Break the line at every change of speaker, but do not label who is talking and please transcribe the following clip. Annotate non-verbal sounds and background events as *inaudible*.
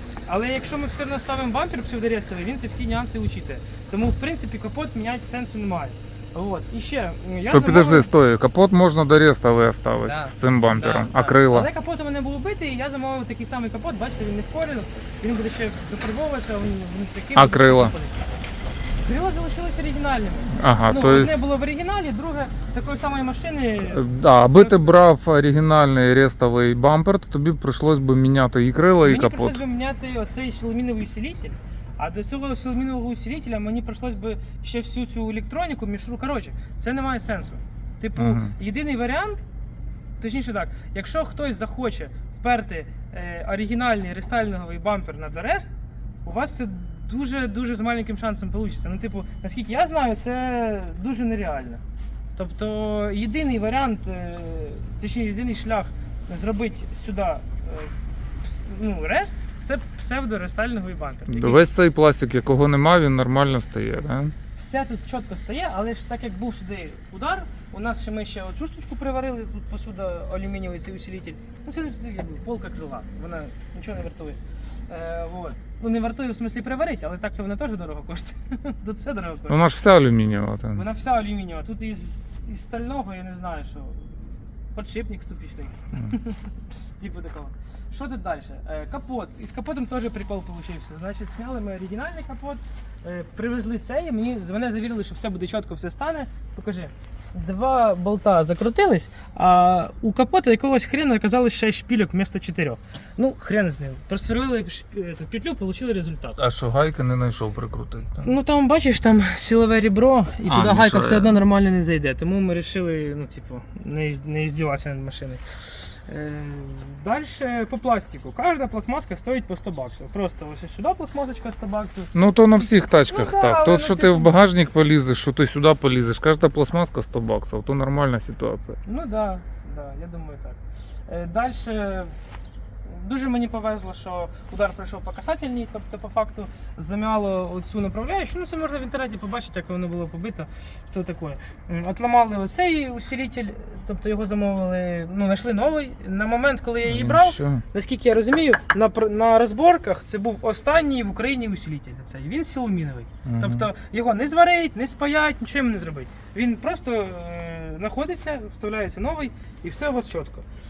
Але якщо ми все одно ставимо бампер псевдорестовий, він ці всі нюанси учитує. Тому, в принципі, капот міняти сенсу немає. От. І ще, я
То
замовив-
підожди, стой, капот можна до рестовий оставити
Да.
з цим бампером,
Да,
а
да.
крила?
Але капот у мене був убитий, і я замовив такий самий капот, бачите, він не вкорено, він буде ще дофарбовуватися, він, він такий.
А
буде
крила?
поцупаний. Крила залишилися оригінальними.
Ага,
ну,
то
одне
есть...
було в оригіналі, друге з такої самої машини.
Да, аби ти брав оригінальний рестовий бампер, то тобі прийшлось би міняти і крила, і
Мені
капот.
прийшлось би міняти оцей силуміновий усилитель, а до цього силумінового усилителя мені прийшлось би ще всю цю електроніку мішру. Коротше, це не має сенсу. Типу,
Мгм.
єдиний варіант, точніше так, якщо хтось захоче вперти е, оригінальний рестайлінговий бампер на Дорест, у вас це дуже-дуже з маленьким шансом вийде. Ну, типу, наскільки я знаю, це дуже нереально. Тобто єдиний варіант, е, точніше, єдиний шлях зробити сюди е, ну, рест, це псевдорестайлінговий бампер. який-
Весь цей пластик, якого нема, він нормально стає, да?
все тут чітко стає, але ж так як був сюди удар, у нас ще ми ще оцю штучку приварили, тут посуда алюмінієвий цей усилитель. Ну це полка крила, вона нічого не вартує. Е, вот. Ну не вартує в смислі приварити, але так то вона теж дорого коштує. *laughs* Тут все дорого коштує.
Вона ж вся алюмінієва. там.
Вона вся алюмінієва. Тут із, із стального, я не знаю, що. Подшипник ступічний. *laughs* Типу такого. Що тут далі? Е, капот. Із капотом теж прикол получився. Значить, зняли ми оригінальний капот, е, привезли цей, мені мене завірили, що все буде чітко, все стане. Покажи. Два болта закрутились, а у капота якогось хрена оказалось 6 шпільок вместо 4. Ну, хрен з ним. Просверлили эту петлю, отримали результат.
А що гайки не знайшов прикрутити.
Ну там бачиш, там силове ребро, і
А,
туди
ну,
гайка все одно нормально не зайде. Тому ми вирішили, ну, типу, не, не іздіватися над машиною. Е, Далі по пластику. Кожна пластмаска стоїть по 100 баксів. Просто ось сюди пластмасочка 100 баксів.
Ну то на всіх тачках
Ну, да,
так.
але,
То,
ну,
що ти
типу-
в багажник полізеш, що ти сюди полізеш, кожна пластмаска 100 баксів, то нормальна ситуація.
Ну так, да, да, я думаю так. Е, Далі дуже мені повезло, що удар пройшов по касательній, тобто по факту зам'яло оцю направляючу. Ну це можна в інтернеті побачити, як воно було побито. То таке. Отламали оцей усилитель, тобто його замовили, ну знайшли новий. На момент, коли я її
Ну,
брав,
що?
наскільки я розумію, на, на розборках це був останній в Україні усилитель. Цей. Він силуміновий.
Мгм.
Тобто його не зварить, не спаять, нічого йому не зробить. Він просто е, знаходиться, вставляється новий і все у вас чітко.